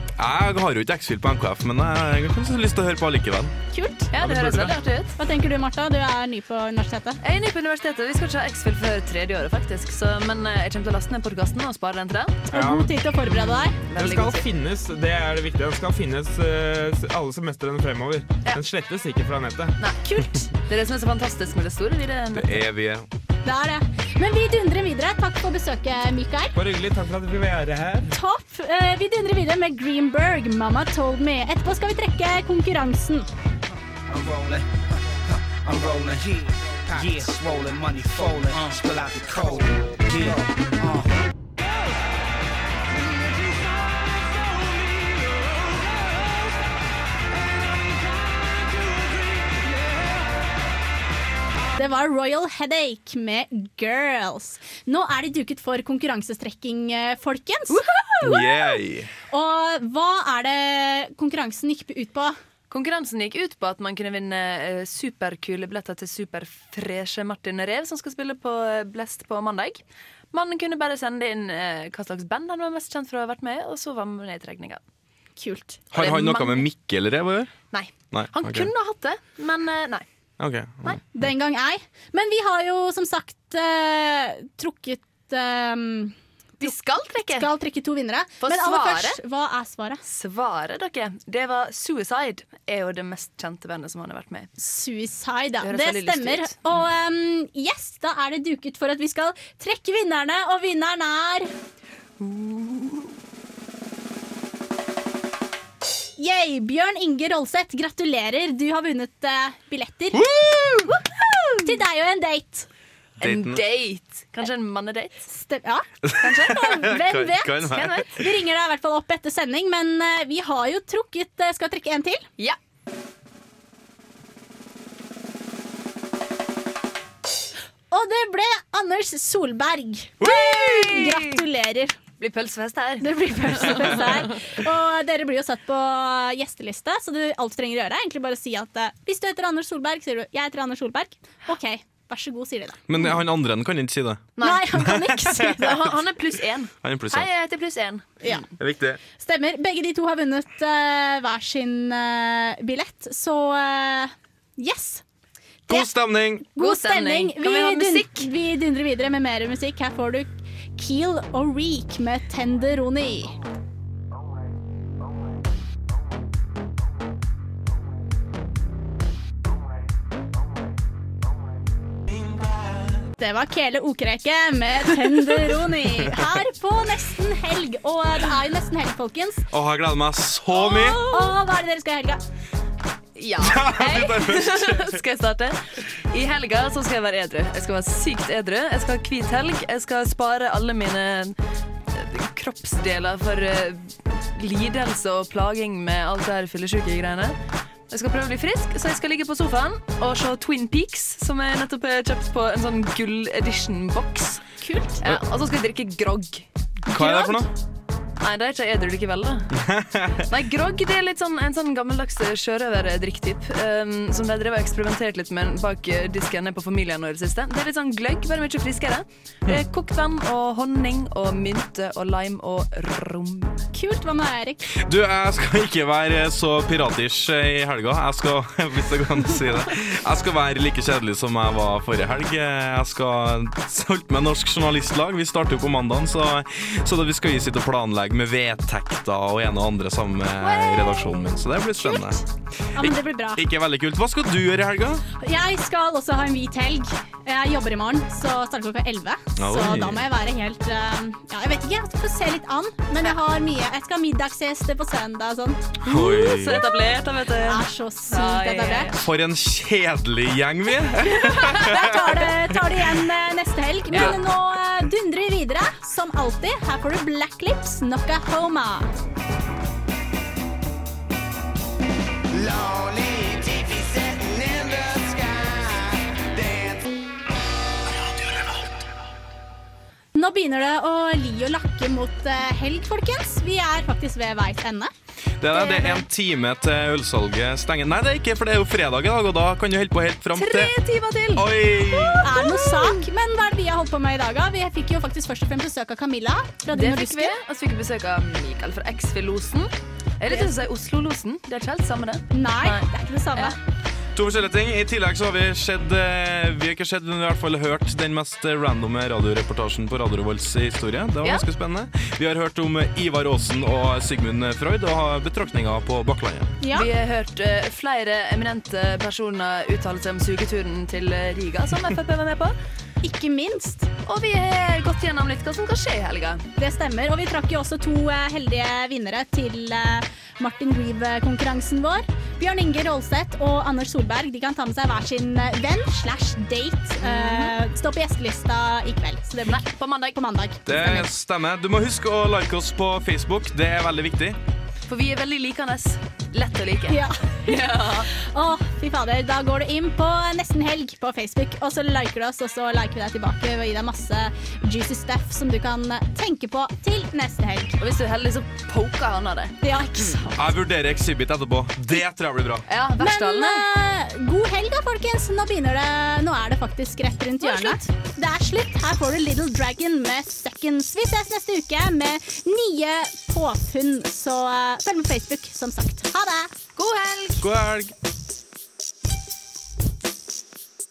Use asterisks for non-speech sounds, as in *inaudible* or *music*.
Jeg har jo ikke X-Fil på NKF, men jeg har kanskje lyst til å høre på allikevel. Kult. Ja, det høres veldig artig ut. Hva tenker du, Martha? Du er ny på universitetet. Jeg er ny på universitetet. Vi skal ikke ha X-Fill før tredje året, faktisk. Så, men eh, jeg kommer til å laste ned podkasten og spare den til. Du har god tid til å forberede deg. Den skal finnes, det er det viktige. Den skal finnes eh, alle semestrene fremover. Den slettes ikke fra nettet. Nei, kult. Det er det som er så fantastisk med det store. Det vi. Det er det. Men vi dundrer videre. Takk for besøket, Mikael. Bare hyggelig. Takk for at vi fikk være her. Topp. Eh, vi dundrer videre med Greenberg, 'Mama Told Me'. Etterpå skal vi trekke konkurransen. I'm rolling. I'm rolling. Yeah. Swollen, money falling. Spill out the cold. Yeah. Uh. Det var Royal Headache med Girls. Nå er de duket for konkurransestrekking, eh, folkens. Yay. Og hva er det konkurransen gikk ut på? Konkurransen gikk ut på at man kunne vinne eh, superkule billetter til superfreshe Martin Rev, som skal spille på eh, Blest på mandag. Man kunne bare sende inn hva slags band han var mest kjent for å ha vært med i, og så var man med i trekninga. Kult. Har han noe med Mikkel Rev å gjøre? Nei. Nei. Han okay. kunne hatt det, men eh, nei. Den gang ei. Men vi har jo som sagt uh, trukket um, Vi skal trekke. Skal trekke to vinnere. For Men aller svaret- først, hva er svaret? Svaret, dere, det var Suicide. Er jo det mest kjente bandet som han har vært med i. Suicide, ja. Det Det, stemmer. Og um, yes, da er det duket for at vi skal trekke vinnerne, og vinneren er Yay! Bjørn Inge Rolseth, gratulerer. Du har vunnet uh, billetter. Til deg og en date. En date. Kanskje en mannedate? Stem ja, kanskje. *laughs* Hvem vet? Hvem vet? Vi ringer deg i hvert fall opp etter sending, men eh, vi har jo trukket eh, Skal vi trekke en til? Ja. Og det ble Anders Solberg. Gratulerer. Blir pølsefest her. Det blir pølsefest her. Og dere blir jo satt på gjesteliste, så du, alt du trenger å gjøre, er egentlig bare å si at eh, hvis du heter Anders Solberg, sier du 'jeg heter Anders Solberg'. OK, vær så god, sier de da. Men han andre kan ikke si det. Nei, han kan ikke si det. *laughs* Han, er pluss én. Han er pluss Hei, jeg heter pluss én. Ja. Riktig. Stemmer. Begge de to har vunnet uh, hver sin uh, billett, så uh, yes. God stemning! God stemning. Kan vi ha dun- musikk? vi dundrer videre med mer musikk. Her får du Keel og Reek med Tenderoni. Det var Kele Okereke med Tenderoni her på Nesten helg. Og det er jo nesten helg, folkens. Å, jeg gleder meg så mye! Og hva er det dere skal i helga? Ja. *laughs* Hei. *laughs* skal jeg starte? I helga så skal jeg være edru. Jeg skal være sykt edru. Jeg skal ha hvit helg. Jeg skal spare alle mine eh, kroppsdeler for eh, lidelse og plaging med alt det her fyllesyke greiene. Jeg skal prøve å bli frisk, så jeg skal ligge på sofaen og se Twin Peaks, som jeg nettopp har kjøpt på en sånn gull edition-boks. Kult. Ja, og så skal jeg drikke grogg. Hva er det for noe? Nei, det er ikke edru likevel, da. *laughs* Nei, grogg det er litt sånn, en sånn gammeldags sjørøverdrikktyp um, som de drev og eksperimentert litt med bak eh, disken på Familien nå i det siste. Det er litt sånn gløgg, bare mye friskere. Det er kokt vann og honning og mynte og lime og rom. Kult. Hva med deg, Erik? Du, jeg skal ikke være så piratisk i helga. Jeg skal, *laughs* hvis det kan si det. Jeg skal være like kjedelig som jeg var forrige helg. Jeg skal holde med Norsk Journalistlag. Vi starter jo på mandag, så, så da vi skal vi sitte og planlegge med vedtekter og en og andre sammen med redaksjonen min. Så det blir spennende. Ja, men det blir bra. Ikke veldig kult. Hva skal du gjøre i helga? Jeg skal også ha en hvit helg. Jeg jobber i morgen, så starter klokka 11. Så da må jeg være helt eh, Ja, jeg vet ikke, jeg får se litt an. Men jeg har mye. Jeg skal ha middagsgjester på søndag og sånn. Oi. Så etablert, da, vet du. Det er så sykt etablert. For en kjedelig gjeng vi er. *laughs* Jeg tar det, tar det igjen eh, neste helg. Men Ja. nå eh, dundrer vi videre, som alltid. Her får du Black Lips, Nockahoma. Nå begynner det å li og lakke mot eh, helg, folkens. Vi er faktisk ved veis ende. Det er, det. det er en time til ølsalget stenger. Nei, det er ikke, for det er jo fredag i dag, og da kan du holde på helt fram Tre timer til! Oi! Er det noe sak? Men hva er det vi har holdt på med i dag? da? Vi fikk jo faktisk først og fremst besøk av Camilla. Fra Det fikk vi. Og så fikk vi besøk av Mikael fra X-Fill-losen. Er det til å si Oslo-losen? Det er ikke helt samme, det. Nei, det er ikke det samme. To forskjellige ting. I tillegg så har vi sett eh, Vi har ikke sett, men vi har i hvert fall hørt den mest randome radioreportasjen på Radio Revolts historie. Det var Ja. ganske spennende. Vi har hørt om Ivar Aasen og Sigmund Freud og har betraktninger på Bakklandet. Vi har hørt eh, flere eminente personer uttale seg om sugeturen til eh, Riga, som Frp var med på. Ikke minst. Og vi har gått gjennom litt hva som kan skje i helga. Det stemmer. Og vi trakk jo også to eh, heldige vinnere til eh, Martin Reeve-konkurransen vår. Bjørn Inge Rolseth og Anders Solberg de kan ta med seg hver sin eh, venn slash date. Uh, stå på gjestelista i kveld. Så det blir på mandag. På mandag. Det stemmer. Du må huske å like oss på Facebook. Det er veldig viktig. For vi er veldig likende. Lett å like. Ja. *laughs* *laughs* Å, fy fader. Da går du inn på Nesten Helg på Facebook, og så liker du oss, og så liker vi deg tilbake og gir deg masse juicy stuff som du kan tenke på til neste helg. Og hvis du er heldig, så poker han av det. Ja, ikke sant. Jeg vurderer Exhibit etterpå. Det tror jeg blir bra. Ja, Men uh, god helg da, folkens. Nå begynner det Nå er det faktisk rett rundt det hjørnet. Det er slutt. Her får du Little Dragon med Seconds. Vi ses neste uke med nye påfunn, så eh, følg med på Facebook, som sagt. Ha det! God helg! God helg.